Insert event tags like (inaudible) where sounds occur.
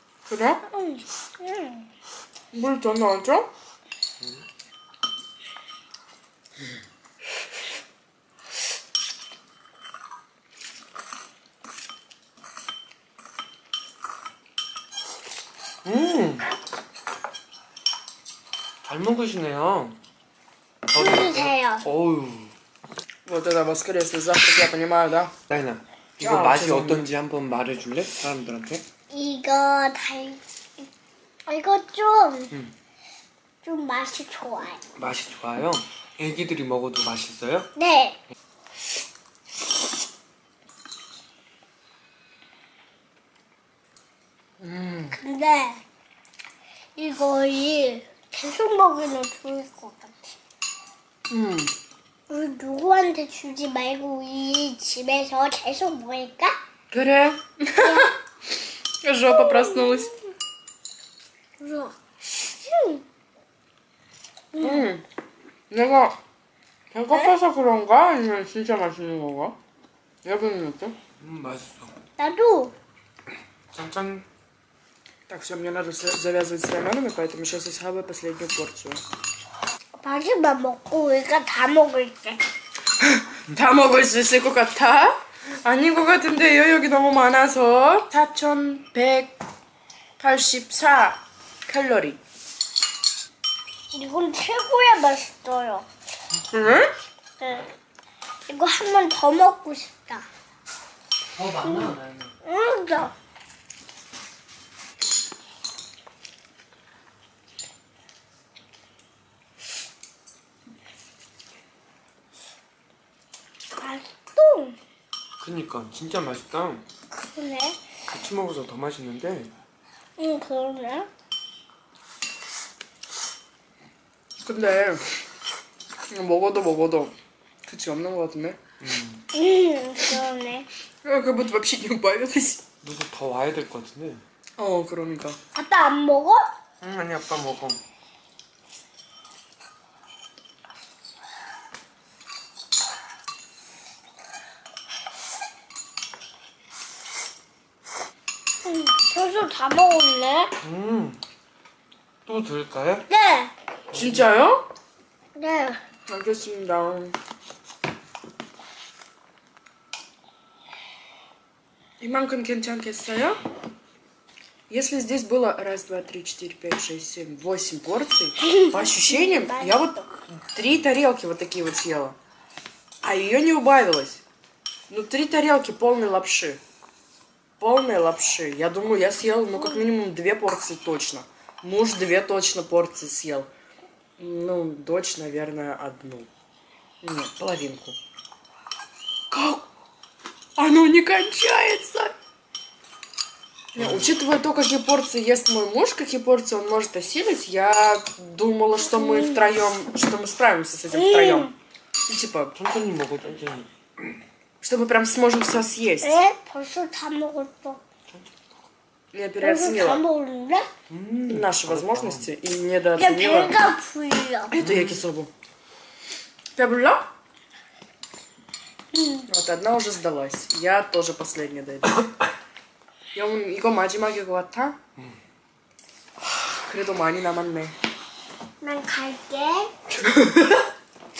그래? 응물 전혀 안 줘? 응. 음! 잘 먹으시네요. 주세요. 어유. Вот это воскрес завтрак, я понимаю, да? Тайна. 이거 아, 맛이 죄송합니다. 어떤지 한번 말해줄래? 사람들한테? 이거 달 이거 좀 좀 음. 맛이 좋아요. 맛이 좋아요. 애기들이 먹어도 맛있어요? 네. 음. 근데 이거 이 계속 먹으면 좋을 것 같아. 음. 누구한테 주지 말고 이 집에서 계속 먹을까? 그래. Жопа проснулась. 음, 내가 배고파서 그런가? 아니면 진짜 맛있는 거가? 여러분은 어때? 음, 맛있어. 나도. 짠짠. Так, все, мне надо завязывать с раменами, поэтому сейчас я схаваю последнюю порцию. 마지막 먹고 우리가 다 먹을게. (laughs) 다 먹을 수 있을 것 같아? 아닌 것 같은데요. 여기 너무 많아서. 4,184 칼로리. 이건 최고야 맛있어요. 응? 네. 이거 한 번 더 먹고 싶다. 더 많아, 나인아. 응, 나. 맛있어. 그니까 진짜 맛있다. 그래? 같이 먹어서 더 맛있는데. 응, 그러네. 근데 먹어도 먹어도 그치 없는 것 같은데? 음. 그러네. 야, 그뭐 맵시 이거 말려 되지. 누구 더 와야 될 것 같은데? 어, 그러니까. 아빠 안 먹어? 응, 아니 아빠 먹어. 다 먹었네. 음. 또 드릴까요? 네. 진짜요? 네. 알겠습니다. 이만큼 괜찮겠어요? Если здесь было раз, два, три, четыре, пять, шесть, семь, восемь порций, по (laughs) ощущениям, я вот три тарелки вот такие вот съела, а ее не убавилось. Ну, три тарелки полной лапши полной лапши. Я думаю, я съел, ну, как минимум, две порции точно. Муж две точно порции съел. Ну, дочь, наверное, одну. Нет, половинку. Как? Оно не кончается! Не, учитывая то, какие порции ест мой муж, какие порции он может осилить, я думала, что мы втроем, что мы справимся с этим втроем. И, ну, типа... Что-то не могут что мы прям сможем все съесть. Я переоценила наши возможности и недооценила эту якисобу. Пябля? Вот одна уже сдалась. Я тоже последняя дойду. Я ум 이거 마지막일 것 같아. 그래도 많이 남았네. 난 갈게.